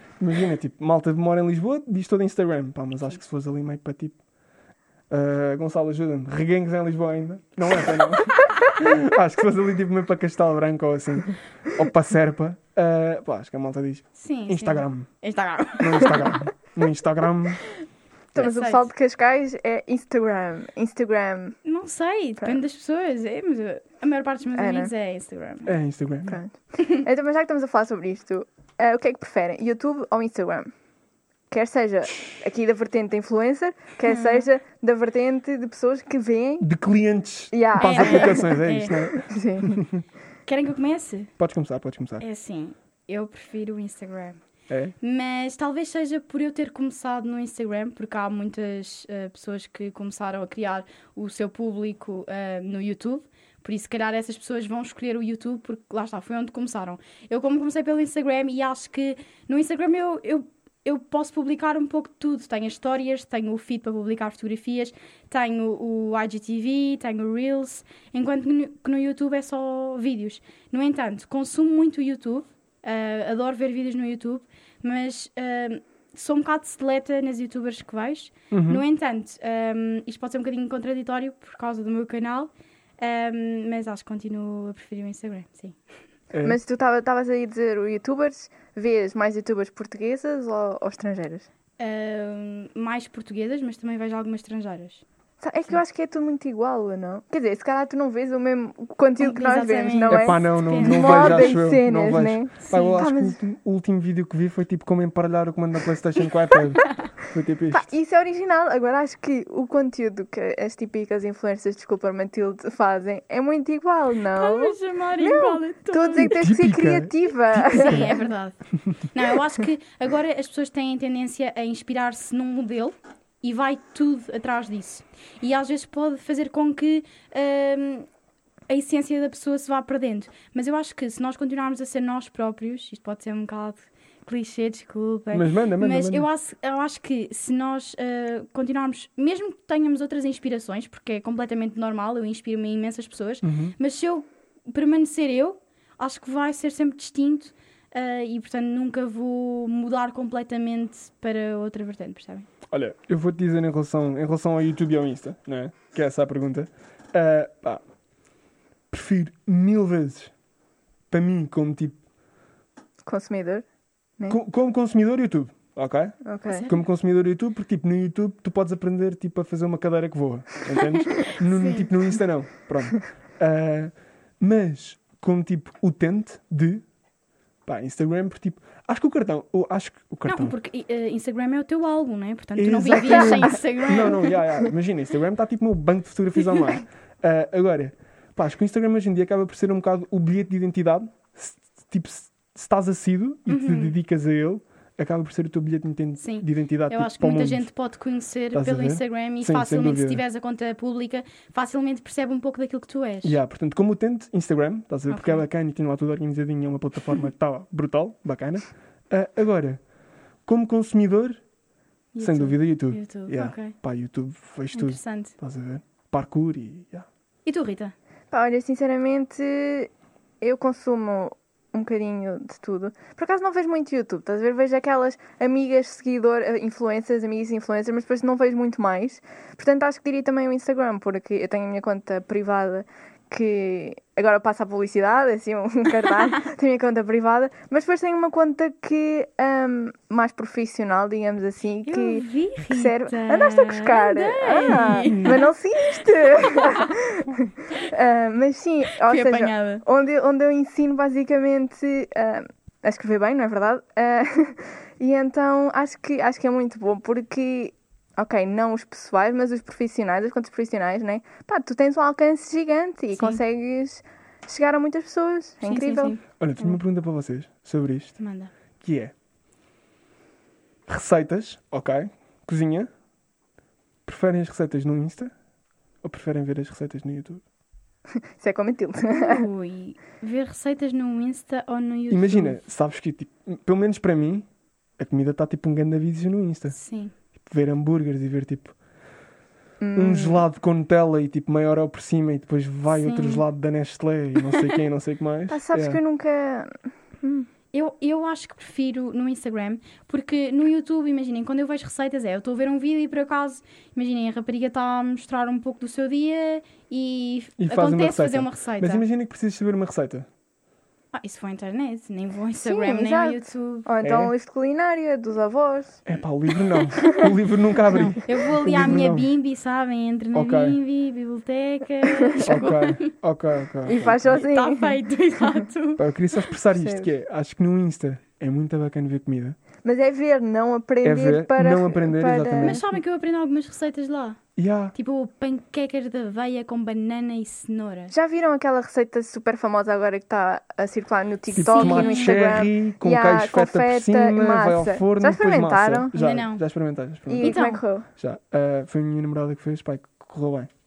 Imagina, tipo, malta mora em Lisboa, diz todo Instagram. Pá, mas acho que se fores ali meio para tipo. ah, Gonçalo, ajuda-me. Reguengues em Lisboa ainda? Não é, pá, não. acho que se fores ali tipo meio para Castelo Branco ou assim. Ou para Serpa. ah, pá, acho que a malta diz. Sim. sim. Instagram. Instagram. No Instagram. No Instagram. Então, mas o pessoal de Cascais é Instagram, Instagram. Não Não sei, Tá. depende das pessoas. É, mas uh, a maior parte dos meus Ana. amigos é Instagram. É Instagram. Pronto. Então, mas já que estamos a falar sobre isto, eh, o que é que preferem? YouTube ou Instagram? Quer seja aqui da vertente de influencer, quer seja da vertente de pessoas que veem. De clientes Yeah. para as É. aplicações, é É. isto, não é? Sim. Querem que eu comece? Podes começar, podes começar. É assim, eu prefiro o Instagram. É? Mas talvez seja por eu ter começado no Instagram, porque há muitas eh, pessoas que começaram a criar o seu público eh, no YouTube. Por isso, se calhar, essas pessoas vão escolher o YouTube, porque lá está, foi onde começaram. Eu, como comecei pelo Instagram, e acho que no Instagram eu, eu, eu posso publicar um pouco de tudo. Tenho as histórias, tenho o feed para publicar fotografias, tenho o IGTV, tenho o Reels, enquanto que no- que no YouTube é só vídeos. No entanto, consumo muito o YouTube, ah, adoro ver vídeos no YouTube, mas ah, sou um bocado seleta nas youtubers que vejo. No entanto, ah, isto pode ser um bocadinho contraditório por causa do meu canal, ah, mas acho que continuo a preferir o Instagram, sim. É. Mas tu estavas aí a dizer o youtubers, vês mais youtubers portuguesas ou, ou estrangeiras? Ah, mais portuguesas, mas também vejo algumas estrangeiras. Sa- É que Hum. eu acho que é tudo muito igual, ou não? Quer dizer, se calhar tu não vês o mesmo conteúdo que nós vemos, Exatamente. não é? É pá, não, não, não Depende. vejo, Moda e acho eu. não cenas, vejo. né? Pá, eu Sim. acho Ah, que o mas- último, o último vídeo que vi foi tipo como emparelhar o comando da Playstation com o iPad. Foi tipo isto. Pá, isso é original. Agora acho que o conteúdo que as típicas influencers, desculpa, Matilde, fazem é muito igual, não? Vamos chamar Estou a dizer que tens que ser Típica. criativa. Sim, é verdade. Não, eu acho que agora as pessoas têm tendência a inspirar-se num modelo e vai tudo atrás disso. E às vezes pode fazer com que hum, a essência da pessoa se vá perdendo. Mas eu acho que se nós continuarmos a ser nós próprios, isto pode ser um bocado clichê, desculpem. Mas manda, manda, Mas manda. Eu, acho, eu acho que se nós ah, continuarmos, mesmo que tenhamos outras inspirações, porque é completamente normal, eu inspiro-me em imensas pessoas, Uhum. mas se eu permanecer eu, acho que vai ser sempre distinto ah, e, portanto, nunca vou mudar completamente para outra vertente, percebem? Olha, eu vou-te dizer em relação, em relação ao YouTube e ao Insta, não é? Que é essa a pergunta. Ah, pá, prefiro mil vezes, para mim, como tipo, Consumidor? co- como consumidor YouTube, ok? Ok. Como consumidor YouTube, porque tipo, no YouTube tu podes aprender tipo, a fazer uma cadeira que voa, entendes? no, no- tipo, no Insta não, pronto. Ah, mas, como tipo, utente de, pá, Instagram, porque tipo, acho que o cartão, eu acho que o cartão... Não, porque ah, Instagram é o teu álbum, não é? Portanto, tu não vivias sem Exatamente. Instagram. Não, não, já, já. imagina, Instagram está tipo o meu banco de fotografias online. Ah, agora, pá, acho que o Instagram hoje em dia acaba por ser um bocado o bilhete de identidade. Se, tipo, se, se estás assíduo e te dedicas a ele, acaba por ser o teu bilhete de, ident- Uhum. Sim. de identidade. Eu tipo, acho que para o muita mundo. gente pode conhecer Estás a pelo ver? Instagram e Sim, sem facilmente, se dúvida. tiveres a conta pública, facilmente percebe um pouco daquilo que tu és. Yeah, portanto, como utente, Instagram, estás a ver? Porque é Ok. bacana e tem lá tudo organizadinho, é uma plataforma que está brutal, bacana. Ah, agora, como consumidor, sem YouTube. dúvida, YouTube. YouTube, Yeah. ok. Pá, YouTube fez tudo, é Interessante. estás a ver? Parkour e. Yeah. E tu, Rita? Pá, olha, sinceramente, eu consumo um bocadinho de tudo. Por acaso não vejo muito YouTube, estás a ver? Vejo aquelas amigas seguidor, eh, influencers, amigas influencers, mas depois não vejo muito mais. Portanto, acho que diria também o Instagram, porque eu tenho a minha conta privada que agora passa a publicidade, assim, um cartaz, tenho a minha conta privada, mas depois tenho uma conta que ahm, mais profissional, digamos assim, que Eu vi, Rita. que serve. Andaste a buscar. Ah, mas não seguiste. Ah, mas sim, ou Fui seja, apanhada. onde, eu- onde eu ensino basicamente ah, a escrever bem, não é verdade? Ah, e então acho que, acho que é muito bom porque. Ok, não os pessoais, mas os profissionais, as contas profissionais, né? Pá, tu tens um alcance gigante e Sim. consegues chegar a muitas pessoas. É Sim, sim, incrível. sim. Olha, tenho uma pergunta para vocês sobre isto. Manda. que é receitas, ok? Cozinha. Preferem as receitas no Insta ou preferem ver as receitas no YouTube? Isso é com a Matilde. Ui, ver receitas no Insta ou no YouTube? Imagina, sabes que, tipo, pelo menos para mim, a comida está tipo um grande vídeo no Insta. Sim. Tipo, ver hambúrgueres e ver tipo Hum. um gelado com Nutella e tipo meia hora por cima e depois vai outro Sim. gelado da Nestlé e não sei quem, não sei o que mais. Pá, Ah, sabes É. que eu nunca. Eu, eu acho que prefiro no Instagram, porque no YouTube, imaginem, quando eu vejo receitas, é, eu estou a ver um vídeo e por acaso, imaginem, a rapariga está a mostrar um pouco do seu dia e, E faz uma acontece receita. fazer uma receita. Mas imagina que precisas saber uma receita. Ah, isso foi a internet, nem vou ao Instagram, nem exato. ao YouTube. Ou então É? um livro de culinária dos avós. É pá, o livro não. o livro nunca abri. Eu vou ali à Livro minha não. é bimbi, sabem? Entro na Ok. bimbi, biblioteca. Ok, ok, ok. E faz sozinho. Está feito, exato. Pá, eu queria só expressar isto, que é, acho que no Insta é muito bacana ver comida. Mas é ver, não aprender É ver, para. não aprender, para... exatamente. Mas sabem que eu aprendo algumas receitas lá. E há, Tipo panquecas de aveia com banana e cenoura. Já viram aquela receita super famosa agora que está a circular no tipo TikTok e no tomate Instagram? cherry, com Yeah, queijo feta por confeta, cima, vai ao forno massa. Já e depois massa. experimentaram? Já, Ainda não. já experimentaram, já experimentaram. E Então. como é que correu? Já. Ah, foi a minha namorada que fez, pá, correu bem.